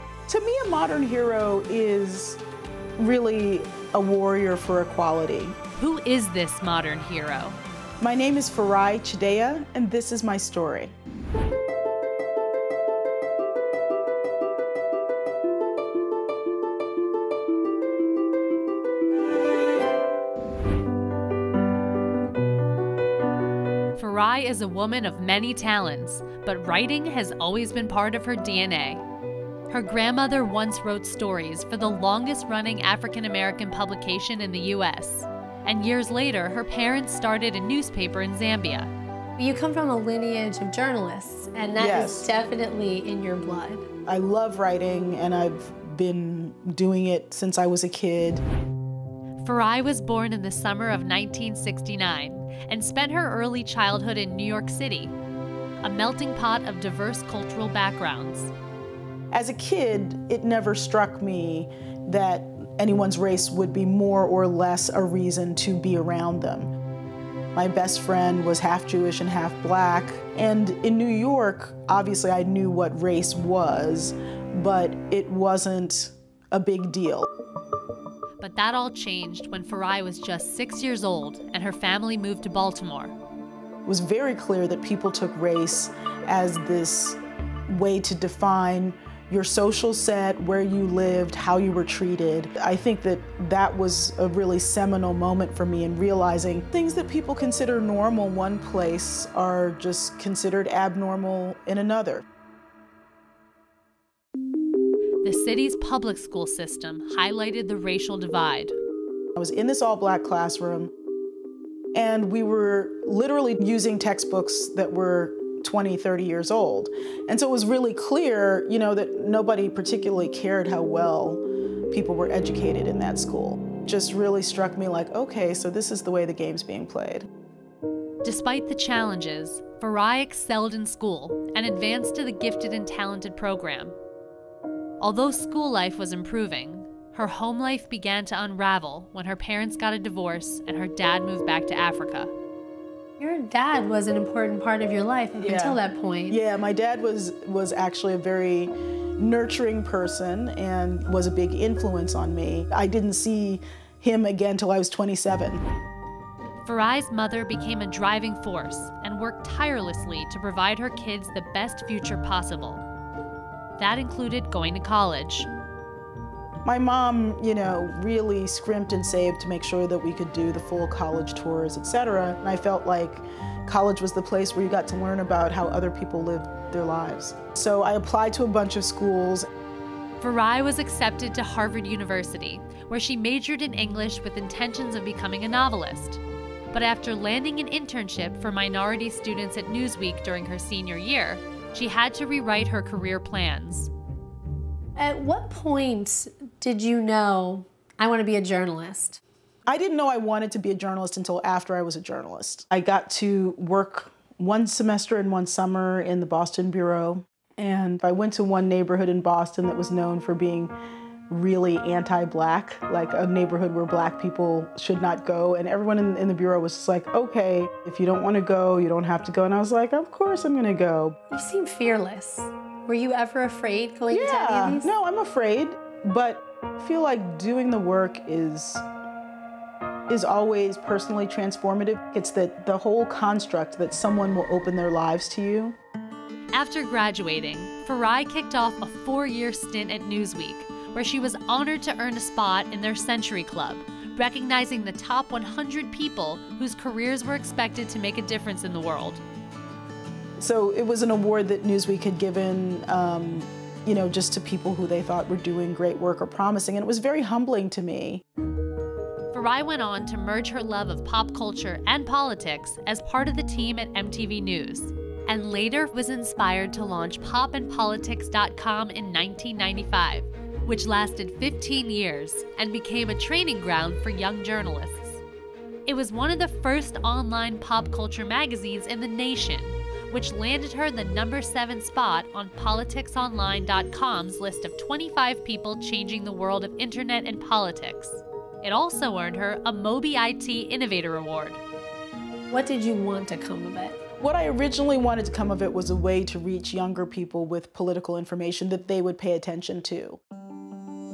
To me, a modern hero is really a warrior for equality. Who is this modern hero? My name is Farai Chideya, and this is my story. Farai is a woman of many talents, but writing has always been part of her DNA. Her grandmother once wrote stories for the longest running African American publication in the U.S. And years later, her parents started a newspaper in Zambia. You come from a lineage of journalists, and that Yes. is definitely in your blood. I love writing, and I've been doing it since I was a kid. Farai was born in the summer of 1969 and spent her early childhood in New York City, a melting pot of diverse cultural backgrounds. As a kid, it never struck me that anyone's race would be more or less a reason to be around them. My best friend was half Jewish and half black, and in New York, obviously I knew what race was, but it wasn't a big deal. But that all changed when Farai was just six years old and her family moved to Baltimore. It was very clear that people took race as this way to define your social set, where you lived, how you were treated. I think that that was a really seminal moment for me in realizing things that people consider normal one place are just considered abnormal in another. The city's public school system highlighted the racial divide. I was in this all black classroom and we were literally using textbooks that were 20, 30 years old. And so it was really clear, you know, that nobody particularly cared how well people were educated in that school. Just really struck me like, okay, so this is the way the game's being played. Despite the challenges, Farai excelled in school and advanced to the gifted and talented program. Although school life was improving, her home life began to unravel when her parents got a divorce and her dad moved back to Africa. Your dad was an important part of your life up Yeah. until that point. Yeah, my dad was was actually a very nurturing person and was a big influence on me. I didn't see him again till I was 27. Farai's mother became a driving force and worked tirelessly to provide her kids the best future possible. That included going to college. My mom, you know, really scrimped and saved to make sure that we could do the full college tours, et cetera. And I felt like college was the place where you got to learn about how other people lived their lives. So I applied to a bunch of schools. Farai was accepted to Harvard University, where she majored in English with intentions of becoming a novelist. But after landing an internship for minority students at Newsweek during her senior year, she had to rewrite her career plans. At what point did you know I want to be a journalist? I didn't know I wanted to be a journalist until after I was a journalist. I got to work one semester and one summer in the Boston Bureau. And I went to one neighborhood in Boston that was known for being really anti black, like a neighborhood where black people should not go. And everyone in, in the Bureau was just like, okay, if you don't want to go, you don't have to go. And I was like, of course I'm going to go. You seem fearless. Were you ever afraid going into any Yeah, of these? no, I'm afraid, but I feel like doing the work is is always personally transformative. It's that the whole construct that someone will open their lives to you. After graduating, Farai kicked off a four year stint at Newsweek, where she was honored to earn a spot in their Century Club, recognizing the top 100 people whose careers were expected to make a difference in the world. So it was an award that Newsweek had given, um, you know, just to people who they thought were doing great work or promising, and it was very humbling to me. Farai went on to merge her love of pop culture and politics as part of the team at MTV News, and later was inspired to launch popandpolitics.com in 1995, which lasted 15 years and became a training ground for young journalists. It was one of the first online pop culture magazines in the nation, which landed her the number 7 spot on politicsonline.com's list of 25 people changing the world of internet and politics. It also earned her a Moby IT Innovator Award. What did you want to come of it? What I originally wanted to come of it was a way to reach younger people with political information that they would pay attention to.